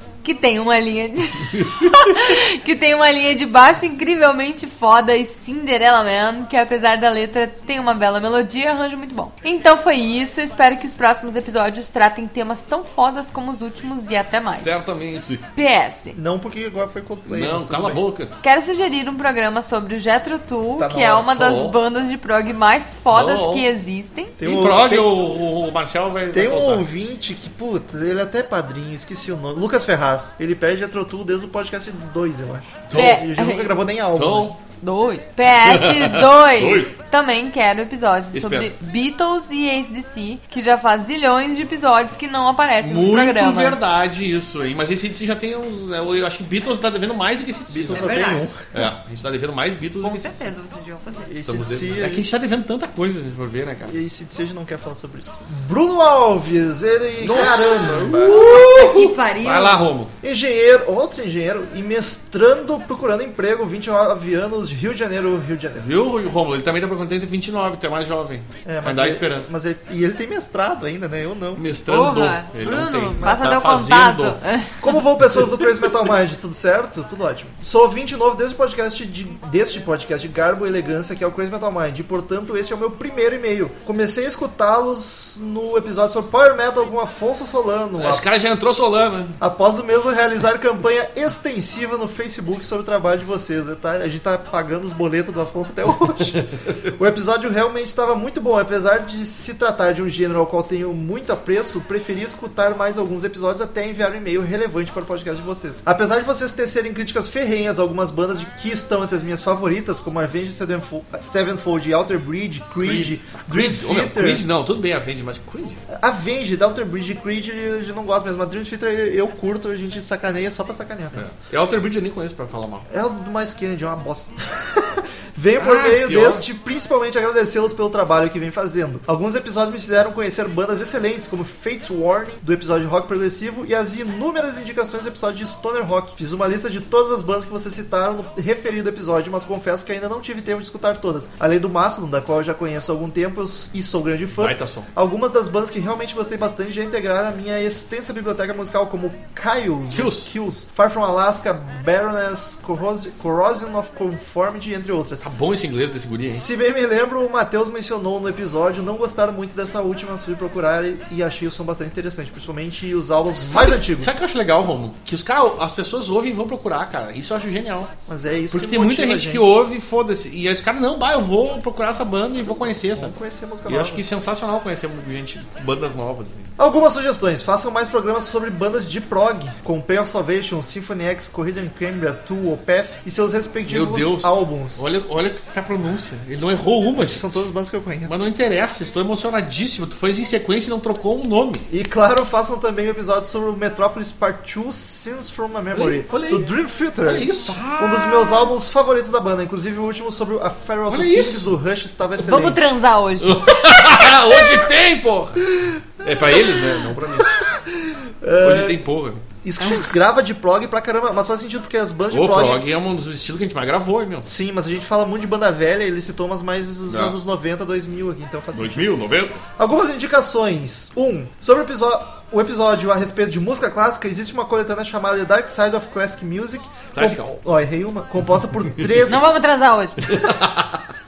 que tem uma linha de que tem uma linha de baixo incrivelmente foda e Cinderella Man, que apesar da letra tem uma bela melodia e arranjo muito bom. Então foi isso, eu espero que os próximos episódios tratem temas tão fodas como os últimos e até mais. Certamente. PS. Não porque agora foi Coldplay. mas Não, tudo cala a bem. boca. Quero sugerir um programa sobre o Jethro Tull, Tá que na é hora. uma das Oh. bandas de prog mais fodas Oh. que existem. Tem em um- prog, tem- o, o Marcel vai. Tem um vai gozar. ouvinte que, putz, ele é até padrinho, esqueci o nome. Lucas Ferraz. Ele pede a Trotul desde o podcast 2, eu acho. Tom. Ele nunca gravou nem álbum. né? Tom. Dois. PS2. Dois. Também quero episódios Espera. sobre Beatles e ACDC, que já faz zilhões de episódios que não aparecem Muito nos programas. verdade isso, hein? Mas esse DC já tem uns. Eu acho que Beatles tá devendo mais do que esse DC. Beatles né? só tem verdade. um. É, a gente tá devendo mais Beatles do Com que esse certeza vocês deviam fazer. Esse Estamos DC, devendo. É que a gente tá devendo tanta coisa, gente, por ver, né, cara? E aí, se a gente não quer falar sobre isso. Bruno Alves, ele. Caramba! Uh! Que pariu. Vai lá, Romo. Engenheiro, outro engenheiro, e mestrando procurando emprego, 29 anos, Rio de Janeiro, Rio de Janeiro. Viu, Romulo? Ele também tá perguntando entre 29, tu é mais jovem. É, mas dá ele- esperança. Mas ele- e ele tem mestrado ainda, né? Eu não. Mestrando. Porra, ele não tem, Bruno, mas passa tá teu fazendo. contato. Como vão pessoas do Crazy Metal Mind? Tudo certo? Tudo ótimo. Sou ouvinte novo desde o podcast de, deste podcast de Garbo e Elegância, que é o Crazy Metal Mind, e portanto este é o meu primeiro e-mail. Comecei a escutá-los no episódio sobre Power Metal com Afonso Solano. Esse cara já entrou né? Solana. Após o mesmo realizar campanha extensiva no Facebook sobre o trabalho de vocês. né? Tá- A gente tá pagando os boletos do Afonso até hoje. o episódio realmente estava muito bom. Apesar de se tratar de um gênero ao qual tenho muito apreço, preferi escutar mais alguns episódios até enviar um e-mail relevante para o podcast de vocês. Apesar de vocês tecerem críticas ferrenhas a algumas bandas de que estão entre as minhas favoritas, como Avenged Sevenfo- Sevenfold, Outer Bridge, Creed, Dream Ô, meu, Theater... Creed não, tudo bem, avende, mas Creed. Avenged, Outer Bridge, Creed, eu já não gosto mesmo. A Dream Theater eu curto, a gente sacaneia só pra sacanear. É Alter Bridge eu nem conheço pra falar mal. É o do mais Kennedy, é uma bosta. Venho por Ah, meio pior. deste principalmente agradecê-los pelo trabalho que vem fazendo. Alguns episódios me fizeram conhecer bandas excelentes, como Fate's Warning, do episódio de Rock Progressivo, e as inúmeras indicações do episódio de Stoner Rock. Fiz uma lista de todas as bandas que vocês citaram no referido episódio, mas confesso que ainda não tive tempo de escutar todas. Além do Mastodon, da qual eu já conheço há algum tempo e sou grande fã, Baita som. algumas das bandas que realmente gostei bastante já integraram a minha extensa biblioteca musical, como Kyles, Kills. Kills, Far From Alaska, Baroness, Corros- Corrosion of Conformity, entre outras. Tá bom esse inglês desse guri, hein? Se bem me lembro, o Matheus mencionou no episódio não gostaram muito dessa última, mas fui procurar e, e achei o som bastante interessante, principalmente os álbuns mais antigos. Sabe o que eu acho legal, Romo? Que os caras, as pessoas ouvem e vão procurar, cara. Isso eu acho genial. Mas é isso Porque que tem muita motiva a gente, que ouve, e foda-se. E aí os caras, não, bah, eu vou procurar essa banda e vou conhecer, sabe? Vamos conhecer música E eu nova. acho que é sensacional conhecer gente, bandas novas. Assim. né? Algumas sugestões. Façam mais programas sobre bandas de prog, com Pain of Salvation, Symphony X, Corrida em Cambria, Tool, Opeth e seus respectivos Meu Deus. Tipo álbuns. Olha, olha que tá a pronúncia. Ele não errou uma, gente. São todas as bandas que eu conheço. Mas não interessa, estou emocionadíssimo. Tu fez em sequência e não trocou um nome. E claro, façam também o episódio sobre o Metropolis Part 2 Scenes from a Memory Olha aí, olha do aí. Dream Theater. Olha isso. Um dos meus álbuns favoritos da banda, inclusive o último sobre a Feral Olha to Pieces isso. do Rush estava excelente. Vamos transar hoje. Ah, hoje tem, porra! É pra eles, né? Não pra mim. É. Hoje tem porra. Isso que a gente grava de prog pra caramba, mas faz sentido porque as bandas de O prog... prog é um dos estilos que a gente mais gravou, hein, meu. Sim, mas a gente fala muito de banda velha, ele citou umas mais dos Não. anos 90, 2000 aqui, então faz sentido. 2000, 90? Algumas indicações. Um, sobre o episódio. O episódio a respeito de música clássica, existe uma coletânea chamada The Dark Side of Classic Music. Classical. Com... Ó, errei uma. Composta por três. Não vamos transar hoje.